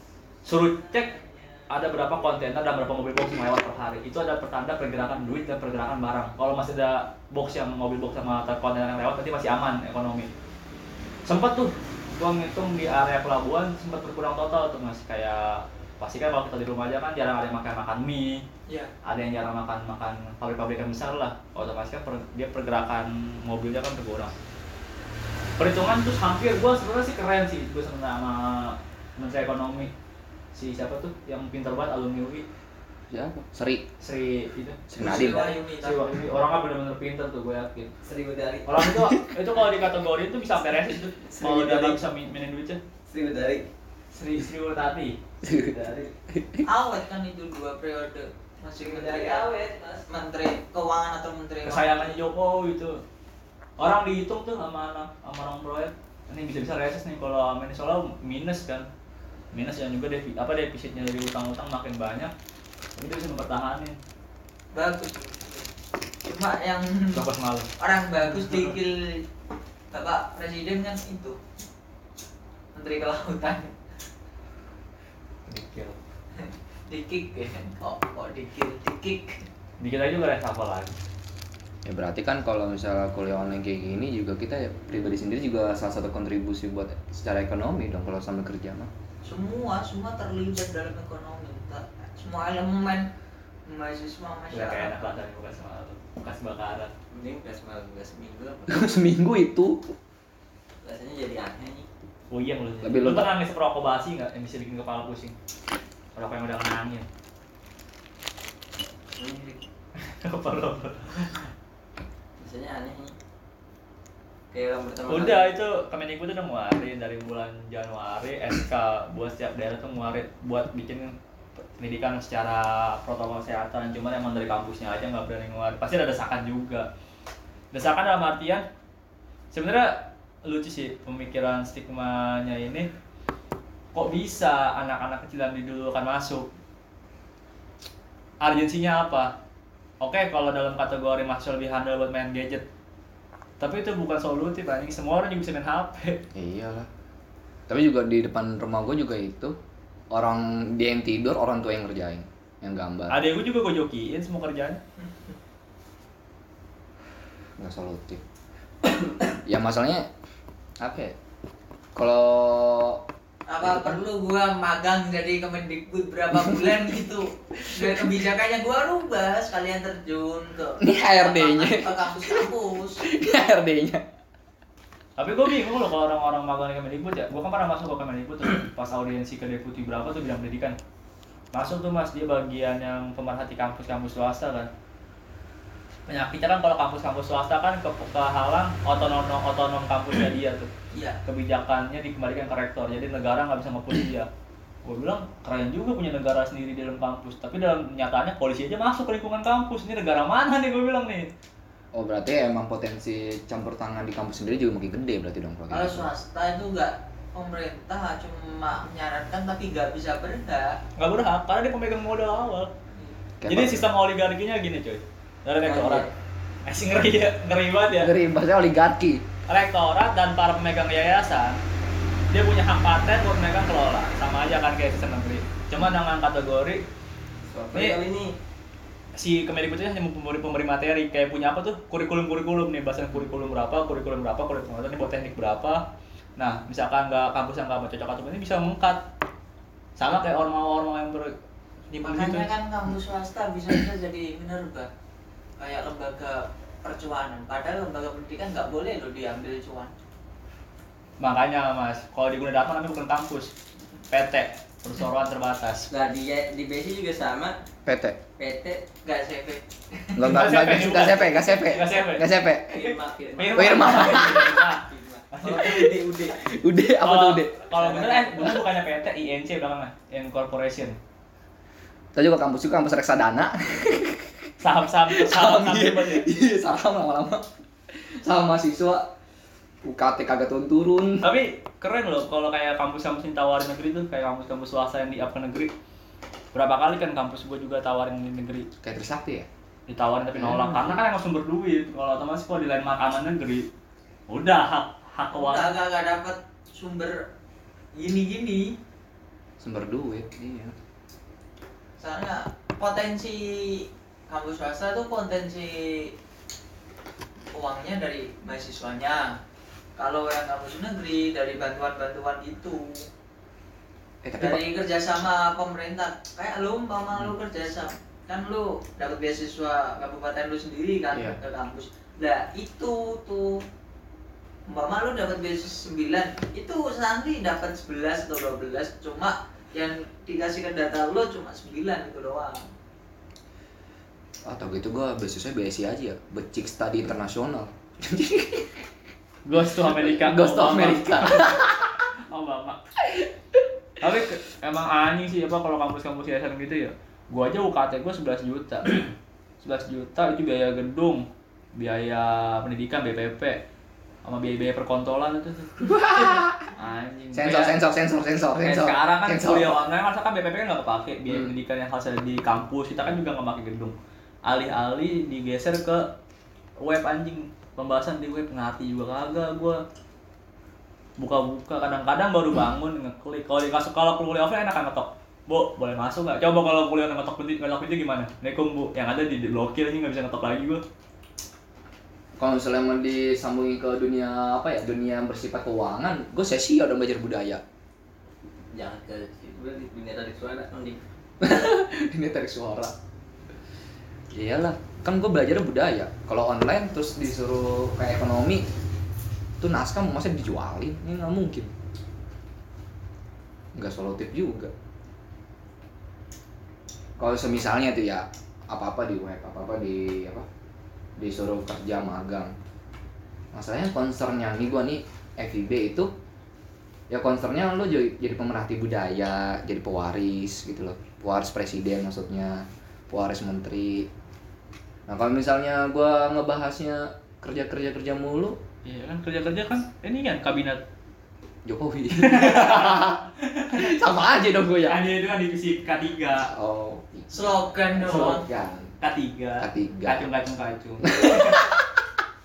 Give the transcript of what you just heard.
suruh cek ada berapa kontainer dan berapa mobil box yang lewat per hari itu ada pertanda pergerakan duit dan pergerakan barang kalau masih ada box yang mobil box sama kontainer yang lewat berarti masih aman ekonomi sempat tuh gua ngitung di area pelabuhan sempat berkurang total tuh mas kayak pasti kan kalau kita di rumah aja kan jarang ada yang makan makan mie ya ada yang jarang makan makan pabrik-pabrikan besar lah otomatis kan per- dia pergerakan mobilnya kan berkurang perhitungan terus hampir gua sebenarnya sih keren sih gua sebenarnya sama menteri ekonomi si siapa tuh yang pintar banget alumni UI siapa seri Sri itu Sri Nadiem Sri Wahyuni orangnya bener-bener pintar tuh gue yakin Seribu dari. orang itu itu kalau dikategorin tuh bisa sampai resis tuh kalau dia nggak bisa main- mainin duitnya Seribu dari. Sri Sri Utati Dari. awet kan itu dua periode Iya, masih menteri mas. menteri keuangan atau menteri kesayangannya Jokowi itu orang dihitung tuh sama anak sama orang proyek ini bisa-bisa reses nih kalau sama ini soalnya minus kan minus yang juga defi, apa defisitnya dari utang-utang makin banyak itu bisa mempertahankan bagus cuma yang bagus malu orang bagus dikil bapak presiden kan itu menteri kelautan dikit dikik ya kok kok dikil dikik dikit aja udah reshuffle lagi ya berarti kan kalau misalnya kuliah online kayak gini juga kita ya, pribadi sendiri juga salah satu kontribusi buat secara ekonomi dong kalau sambil kerja mah semua semua terlibat dalam ekonomi Ta- semua elemen mahasiswa udah kayak masyarakat anak lantar yang bekas malu bekas bakaran Mending gas malam gas minggu apa? seminggu itu Rasanya jadi aneh nih. puyeng lu Lebih Oh iya, lu lembab. pernah ngisep rokok basi nggak yang bisa bikin kepala pusing rokok yang udah nangis Mirip. apa rokok Rasanya aneh nih. kayak orang berteman Udah itu Kemendikbud udah ngeluarin dari bulan Januari SK buat setiap daerah tuh ngeluarin buat bikin pendidikan secara protokol kesehatan cuman emang dari kampusnya aja nggak berani ngeluarin pasti ada desakan juga desakan dalam artian sebenarnya lucu sih pemikiran stigmanya ini kok bisa anak-anak kecil yang didulukan masuk urgensinya apa oke kalau dalam kategori masih lebih handal buat main gadget tapi itu bukan solutif anjing semua orang juga bisa main HP Iyalah. Tapi juga di depan rumah gue juga itu orang dia yang tidur orang tua yang ngerjain yang gambar adek gue juga gue jokiin semua kerjaan nggak solutif ya masalahnya apa ya? kalau apa perlu gua magang dari Kemendikbud berapa bulan gitu biar kebijakannya gua rubah sekalian terjun ke Ini HRD-nya. ke kampus-kampus HRD nya tapi gue bingung loh kalau orang-orang magang di Kemendikbud ya gue kan pernah masuk ke Kemendikbud tuh pas audiensi ke deputi berapa tuh bidang pendidikan masuk tuh mas dia bagian yang pemerhati kampus-kampus swasta kan penyakitnya kan kalau kampus-kampus swasta kan ke kehalang otonom otonom kampusnya dia tuh iya kebijakannya dikembalikan ke rektor jadi negara nggak bisa ngepush dia gue bilang keren juga punya negara sendiri di dalam kampus tapi dalam nyataannya polisi aja masuk ke lingkungan kampus ini negara mana nih gue bilang nih oh berarti emang potensi campur tangan di kampus sendiri juga makin gede berarti dong kalau kayak kalau gitu. swasta itu enggak pemerintah cuma menyarankan tapi nggak bisa berhak nggak berhak karena dia pemegang modal awal Kayak jadi apa? sistem oligarkinya gini coy dari rektorat asing ngeri ya ngeri banget ya dari imbasnya oligarki rektorat dan para pemegang yayasan dia punya hak paten buat mereka kelola sama aja kan kayak sistem negeri cuma dengan kategori Suatu Nih. kali ini si Kemendikbud itu hanya memberi, pemberi materi kayak punya apa tuh kurikulum-kurikulum nih bahasan kurikulum berapa kurikulum berapa kurikulum berapa ini buat teknik berapa nah misalkan nggak kampus yang nggak cocok atau ini bisa mengkat sama kayak orma-orma yang ber di makanya situ. kan kampus swasta bisa bisa jadi minerba kayak lembaga percuanan padahal lembaga pendidikan nggak boleh loh diambil cuan makanya mas kalau di Gunadarma namanya bukan kampus PT perseroan terbatas nah di di BC juga sama PT PT nggak CV nggak nggak nggak Nggak nggak CP nggak CP Nggak CP. nggak CP firma firma Oh, Irma. Irma. Oh, kalau UD UD udah apa tuh Kalau- udah Kalau bener eh bener bukannya PT INC belakangnya, yang corporation. Tadi juga kampus juga kampus reksadana Saham-saham saham saham iya. bebas ya. Iya, saham lama-lama. Saham mahasiswa UKT kagak turun-turun. Tapi keren loh kalau kayak kampus-kampus yang tawarin negeri tuh kayak kampus-kampus swasta yang di up ke negeri. Berapa kali kan kampus gua juga tawarin di negeri Kayak Trisakti ya? ditawarin tapi nolak karena kan emang sumber duit. Kalau otomatis kalau di lain makanan negeri udah hak hak nggak keuangan. nggak nggak dapat sumber gini gini Sumber duit. Iya. soalnya potensi kampus swasta tuh potensi uangnya dari mahasiswanya kalau yang kampus negeri dari bantuan-bantuan itu Eh tapi Pak, dari kerjasama pemerintah kayak lu umpama lu kerjasama kan lu dapat beasiswa kabupaten lu sendiri kan Iya. ke kampus nah itu tuh umpama lu dapat beasiswa 9 itu santri dapat 11 atau 12 cuma yang dikasih ke data lu cuma 9 itu doang atau gitu gua beasiswa BSI aja ya. Becik Study Internasional. Ghost to America. Ghost to Obama. America. Obama. Oh, Tapi ke- emang anjing sih apa kalau kampus-kampus yayasan gitu ya. Gua aja UKT gua 11 juta. 11 juta itu biaya gedung, biaya pendidikan BPP sama biaya-biaya perkontolan itu. anjing. Sensor, Kayak- sensor, sensor, sensor, kayak sensor. sekarang kan sensor. kuliah online masa kan BPP kan nggak kepake biaya Hmm. pendidikan yang harus ada di kampus kita kan juga nggak pakai gedung alih-alih digeser ke web anjing pembahasan di web ngerti juga kagak gua buka-buka kadang-kadang baru bangun ngeklik kalau dikasih kalau kuliah offline enak kan ngetok bu boleh masuk nggak coba kalau kuliah online ngetok pintu ngetok pintu gimana nekom bu yang ada di blokir aja nggak bisa ngetok lagi gua Kalau misalnya mau disambungin ke dunia apa ya? Dunia yang bersifat keuangan, gua sesi ya udah belajar budaya. jangan ke berarti dunia tarik suara mending dunia tarik suara. Iyalah, kan gua belajar budaya. Kalau online terus disuruh ke ekonomi, tuh naskah mau masa dijualin? Ini nggak mungkin. Nggak solutif juga. Kalau semisalnya tuh ya apa-apa di web, apa-apa di apa disuruh kerja magang. masalahnya concernnya nih gua nih FIB itu ya concernnya lo jadi, jadi pemerhati budaya jadi pewaris gitu loh pewaris presiden maksudnya pewaris menteri nah kalau misalnya gua ngebahasnya kerja kerja kerja mulu Iya kan kerja-kerja kan ini kan kabinet. Jokowi sama aja dong gue ya Yang itu kan divisi K3, oh iya. slogan doang slogan K3, K3. kacung kacung kacung.